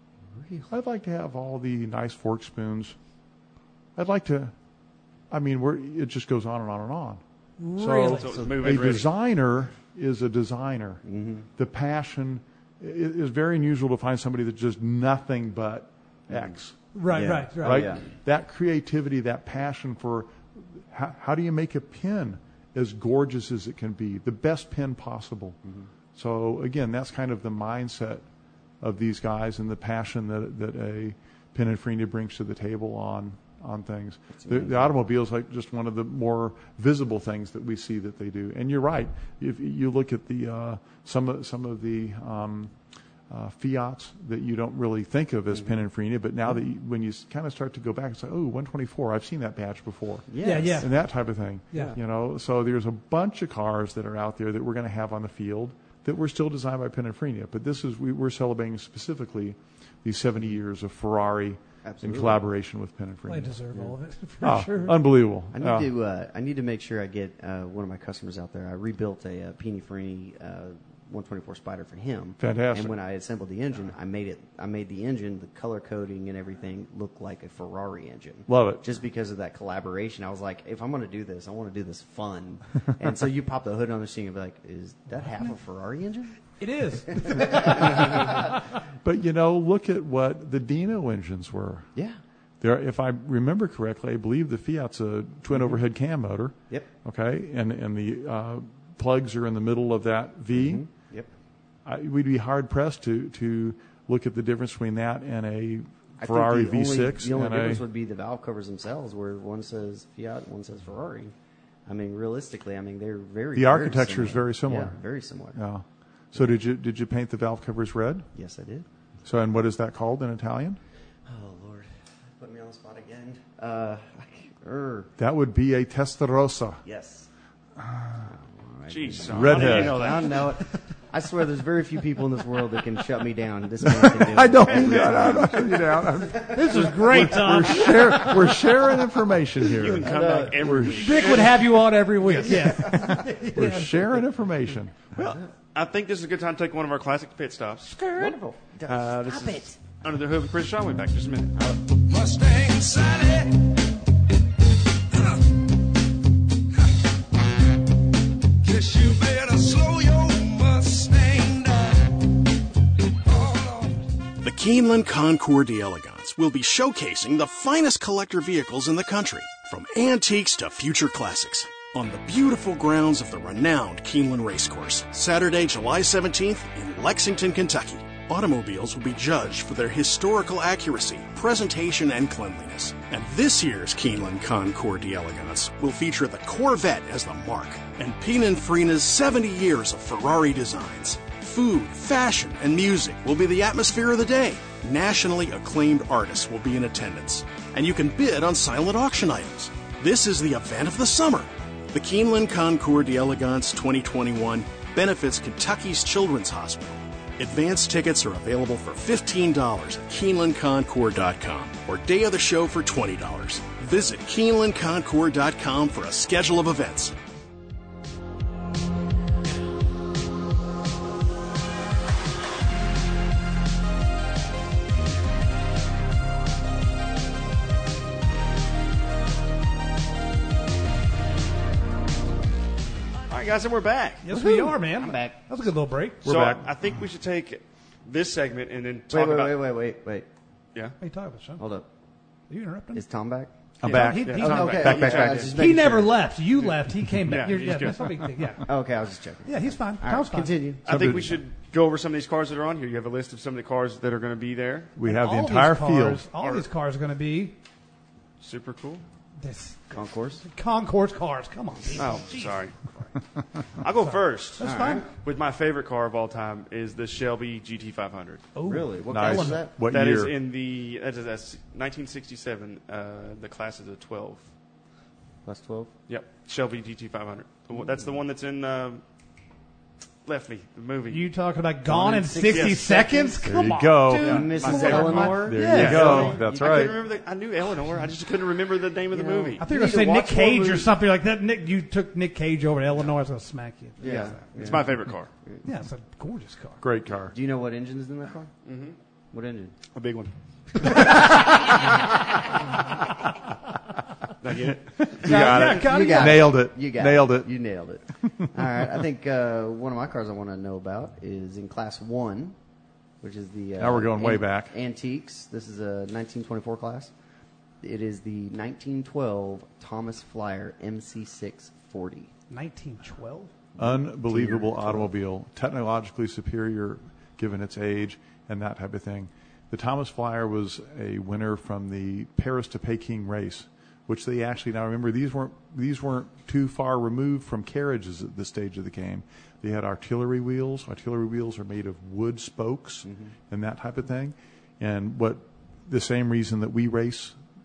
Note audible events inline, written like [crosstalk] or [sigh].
I'd like to have all the nice fork spoons. I'd like to. I mean, we're, it just goes on and on and on. Really? So So it's a moving ready. designer is a designer. The passion i- is very unusual to find somebody that's just nothing but X, right, Yeah. right, right, right? yeah. That creativity, that passion for how, how do you make a pin as gorgeous as it can be, the best pin possible. So again, that's kind of the mindset of these guys and the passion that that a Pininfarina brings to the table on on things. The, the automobile is like just one of the more visible things that we see that they do. And you're right. If you look at the uh, some of, some of the um, uh, Fiats that you don't really think of Mm-hmm. as Pininfarina, but now that you, when you kind of start to go back, it's like, oh, 124. I've seen that badge before Yeah, yeah. and that type of thing. Yeah. You know, so there's a bunch of cars that are out there that we're going to have on the field that were still designed by Pininfarina. But this is we, we're celebrating specifically the 70 years of Ferrari Absolutely. in collaboration with Pininfarina. I deserve all of it [laughs] for Ah, sure. Unbelievable. I need Ah, to uh, I need to make sure I get uh, one of my customers out there. I rebuilt a, uh Pininfarina uh, 124 Spider for him. Fantastic. And when I assembled the engine, I made it. I made the engine, the color coding and everything, look like a Ferrari engine. Love it. Just because of that collaboration, I was like, if I'm going to do this, I want to do this fun. [laughs] and so you pop the hood on the thing and be like, is that half a Ferrari engine? It is. But you know, look at what the Dino engines were. Yeah. There, if I remember correctly, I believe the Fiat's a twin overhead cam motor. Mm-hmm. Yep. Okay, and and the uh, plugs are in the middle of that V. Yep. I, we'd be hard pressed to to look at the difference between that and a I think Ferrari the only- V6 The only and difference a would be the valve covers themselves, where one says Fiat, one says Ferrari. I mean, realistically, I mean they're very. The very architecture is very similar. Yeah, very similar. Yeah. So did you did you paint the valve covers red? Yes, I did. So and what is that called in Italian? Oh Lord, put me on the spot again. Uh, [laughs] I can't- er, That would be a Testarossa. [laughs] yes. Jeez, son, how Redhead. did you know that? I don't know it. I swear, there's very few people in this world that can shut me down. This man can do it. [laughs] I don't. I'm not shutting you down. I'm- this is great, we're, Tom. share, we're sharing information here. Come back every week. Dick would have you on every week. Yeah. We're sharing information. I think this is a good time to take one of our classic pit stops. Wonderful. Uh, this is Under the Hood with Chris Shaw. We'll be back in just a minute. Mustang Sally. Guess you better slow your Mustang down. Oh, Lord. The Keeneland Concours d'Elegance will be showcasing the finest collector vehicles in the country, from antiques to future classics, on the beautiful grounds of the renowned Keeneland Racecourse, Saturday, July 17th in Lexington, Kentucky. Automobiles will be judged for their historical accuracy, presentation, and cleanliness. And this year's Keeneland Concours d'Elegance will feature the Corvette as the mark and Pininfarina's 70 years of Ferrari designs. Food, fashion, and music will be the atmosphere of the day. Nationally acclaimed artists will be in attendance, and you can bid on silent auction items. This is the event of the summer. The Keeneland Concours d'Elegance 2021 benefits Kentucky's Children's Hospital. Advance tickets are available for $15 at KeenelandConcours.com or day of the show for $20. Visit KeenelandConcours.com for a schedule of events. All right, guys, and we're back. Yes, we are, man. I'm back. That was a good little break. so back. I think we should take this segment and then Wait, talk wait, about. wait, wait, wait, wait. Yeah. What are you talking about, Sean? Hold up. Are you interrupting? Is Tom back? I'm Yeah. back. He- he- Tom's okay, back. I back, was back. just he making never sure. left. You left. He came back. Yeah, Yeah, he's yeah, good. that's not a big [laughs] thing. Yeah. Okay, I was just checking. yeah, he's fine. All Tom's right, fine. continue. I think we should go over some of these cars that are on here. You have a list of some of the cars that are going to be there. We have the All these entire cars- field. All these cars are going to be Super cool. this Concourse. Concourse cars. Come on. people. Oh, sorry. I'll go first. That's fine. With my favorite car of all time is the Shelby GT500. Oh, Really? What Nice. color is that? What That year? is in the that is that's 1967. Uh, the class is a 12. Plus 12. Yep, Shelby GT500. The one- That's the one that's in um Left Me, the movie. You talking about gone in 60 60 seconds? there Come you on, go. dude. Yeah. Mrs. My favorite Eleanor. There Yeah. you go. Shelby. That's I right. couldn't remember the, I knew Eleanor. I just couldn't remember the name of the movie. I think You I need to said Nick watch more Cage or movies. something like that. Nick, you took Nick Cage over to Illinois. I was going to smack you. Yeah. it's my favorite car. Yeah, it's a gorgeous car. Great car. Do you know what engine's in that car? Mm-hmm. What engine? A big one. Did I get it? You got yeah, it. Connie, You got Nailed it. You got Nailed it. You nailed it. All right. I think uh, one of my cars I want to know about is in class one, which is the. Uh, Now we're going way back. Antiques. This is a 1924 class. It is the 1912 Thomas Flyer MC640. 1912. Unbelievable automobile, technologically superior given its age and that type of thing. The Thomas Flyer was a winner from the Paris to Peking race, which they actually now remember these weren't these weren't too far removed from carriages at this stage of the game. They had artillery wheels. Artillery wheels are made of wood spokes and that type of thing. And what the same reason that we race,